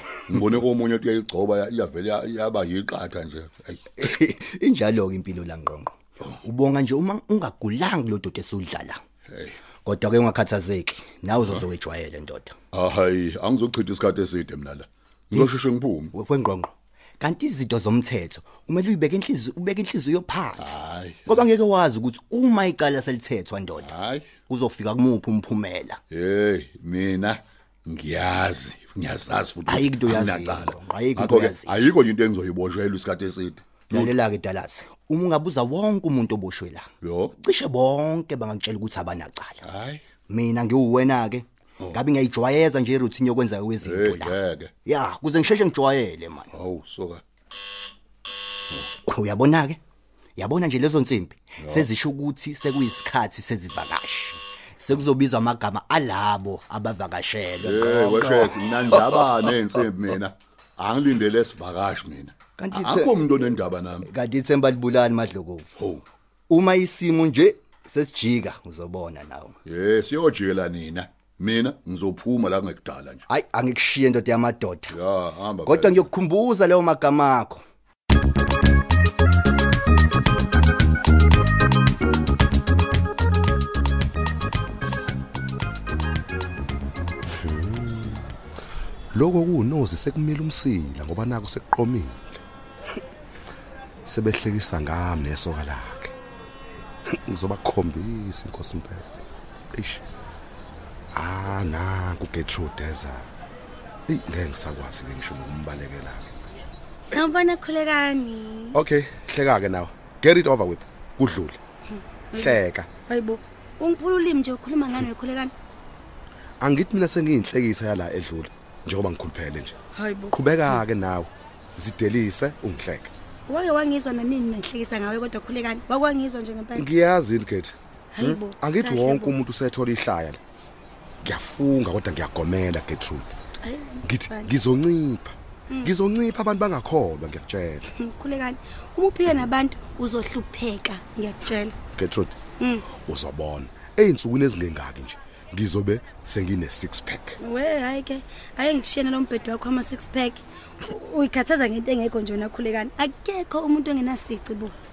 ngibone komunye ukuthi uyayigcoba iyavela yaba yiqatha nje Ay, Injalo ke impilo la ngqongqo. Oh. Ubonga nje uma ungagulanga lo dodo esudlala. hey Kodwa ke ungakhathazeki. Oh. Nawe uzozowejwayela indoda. Ah, hayi angizochitha isikhathi eside mina la ngizosheshe ngiphume Kwengqongqo. Kanti izinto zomthetho kumele uyibeke inhliziyo ubeke inhliziyo phansi. Hhayi. Ngoba ngeke wazi ukuthi uma icala selithethwa ndoda hayi kuzofika kumuphi umphumela. hey mina ngiyazi ngiyazazi futhi Ayikho into oyaziyo, anginacala. Ngqongqo, ayikho into Ngakho-ke, oyaziyo. ayikho nje into engizoyiboshela isikhathi eside Lalela ke Dallas. Uma ungabuza wonke umuntu oboshwe la. yo Cishe bonke bangakutshela ukuthi abanacala. hayi Oh. Mina ngiwuwena ke. Ngabe ngiyijwayeza nje iroutine yokwenza hey kwezinto la. ngeke Ya, kuze ngisheshe ngijwayele man. hawu soka Uyabona ke? Yabona nje lezo nsimbi sezisho ukuthi sekuyisikhathi sezivakashi. Sekuzobizwa amagama alabo abavakashelwe. hey Ngqongqo. washeke nandaba nensimbi mina angilindele sivakashi mina Kanti A- ithe- akho umuntu onendaba nami Kanti ithemba libulali madlokovu. Uma isimo nje sesijika uzobona nawe. hey siyojikela nina mina ngizophuma la ngekudala nje Hayi angikushiye indoda yamadoda. ya hamba Kodwa phela. ngiyokukhumbuza leyo magama akho. Hm. Lokho kunozi sekumila umsila ngoba naku sekuqomile. Sebehlekisa ngami nesoka lakhe. Ngizoba khombisa inkosi impela. Eish. Ah na ku Gertrude eza. Hey ngeke ngisakwazi ke ngisho nokumbalekela ke. Sawubona khulekani. Okay, hleka ke nawe. Get it over with. Kudlule. Hleka. Hayibo. Ungiphula ulimi nje ukhuluma ngani wekhulekani? Angithi mina sengiyinhlekisa yala edlule njengoba ngikhuluphele nje. Hayibo. Qhubeka ke nawe. Zidelise ungihleke. Wake wangizwa nanini nangihlekisa ngawe kodwa khulekani. Wakwangizwa nje ngempela. Ngiyazi inkethi. Hayibo. Angithi kahle wonke bo. umuntu usethola ihlaya la. Ngiyafunga kodwa ngiyagomela Gertrude. Hayi, Ngithi bandla. ngizoncipha. Hmm. Ngizoncipha abantu bangakholwa ngiyakutshela. Mm, Khulekani. Uma uphika nabantu uzohlupheka ngiyakutshela. Mm. Gertrude. Uzobona. Eyinsukwini ezingengaki nje. Ngizobe sengine 6 pack. We hayi ke hayi ngishiyana lo mbhedo wakho ama six pack. U- Uyikhathaza ngento engekho nje nakhulekani. Akekho umuntu ongenasici bo.